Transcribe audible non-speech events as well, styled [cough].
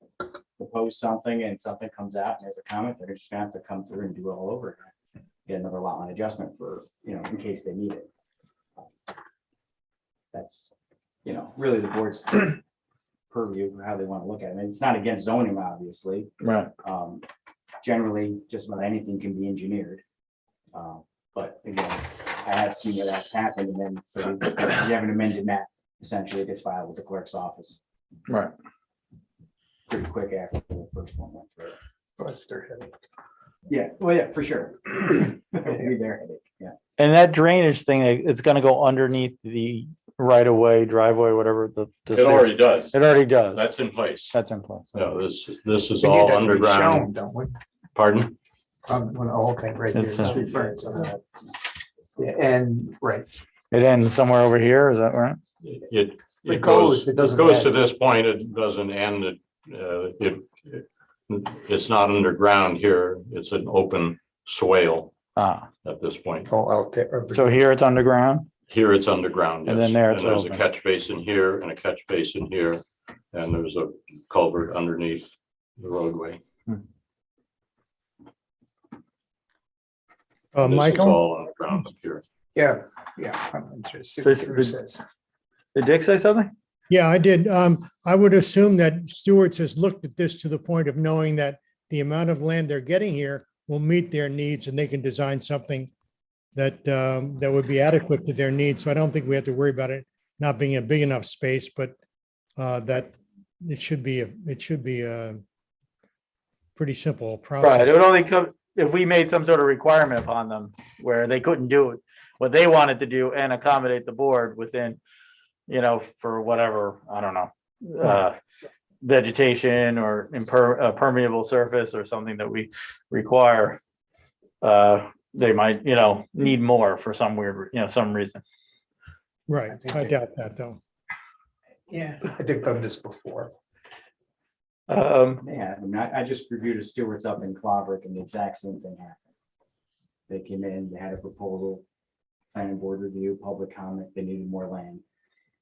propose something and something comes out and there's a comment, they're just gonna have to come through and do it all over again. Get another lot line adjustment for, you know, in case they need it. That's, you know, really the board's [clears throat] purview, how they wanna look at it, and it's not against zoning, obviously, right. um, generally, just about anything can be engineered. Uh, but again, I have seen where that's happened and then, so if you have an amended map, essentially it gets filed with the clerk's office. Right. Pretty quick after the first one went through. What's their headache? Yeah, well, yeah, for sure. Be there, yeah. And that drainage thing, it- it's gonna go underneath the right of way, driveway, whatever the. the- It already does, It already does. that's in place. That's in place. No, this, this is We need all that to be underground, shown, Don't we? pardon? Um, well, oh, Okay, right here. It's, uh, Street signs on that. Yeah, And, right, It ends somewhere over here, is that right? It, it goes, It goes, it it doesn't goes to end. this point, it doesn't end, it, uh, it, it- it's not underground here, it's an open swale Ah, at this point. oh, out there. so here it's underground? Here it's underground. And yes. then there it's And there's a open. catch basin here and a catch basin here, and there's a culvert underneath the roadway. Uh, This is Michael, All underground up here. Yeah, yeah, I'm interested. So what it's- Drew says. Did Dick say something? yeah, I did. Um, I would assume that Stewart's has looked at this to the point of knowing that the amount of land they're getting here will meet their needs and they can design something that, um, that would be adequate to their needs. So I don't think we have to worry about it not being a big enough space, but, uh, that it should be, a it should be a pretty simple Right, it process. would only come, if we made some sort of requirement upon them where they couldn't do it, what they wanted to do and accommodate the board within, you know, for whatever, I don't know, uh, vegetation or imper- uh, permeable surface or something that we require. Uh, they might, you know, need more for some weird, re- you know, some reason. Right. I doubt that though. Yeah, I think I've done this before. Um, Yeah, I mean, I, I just reviewed a Stewart's up in Claverick and the exact same thing happened. They came in, they had a proposal, planning board review, public comment, they needed more land.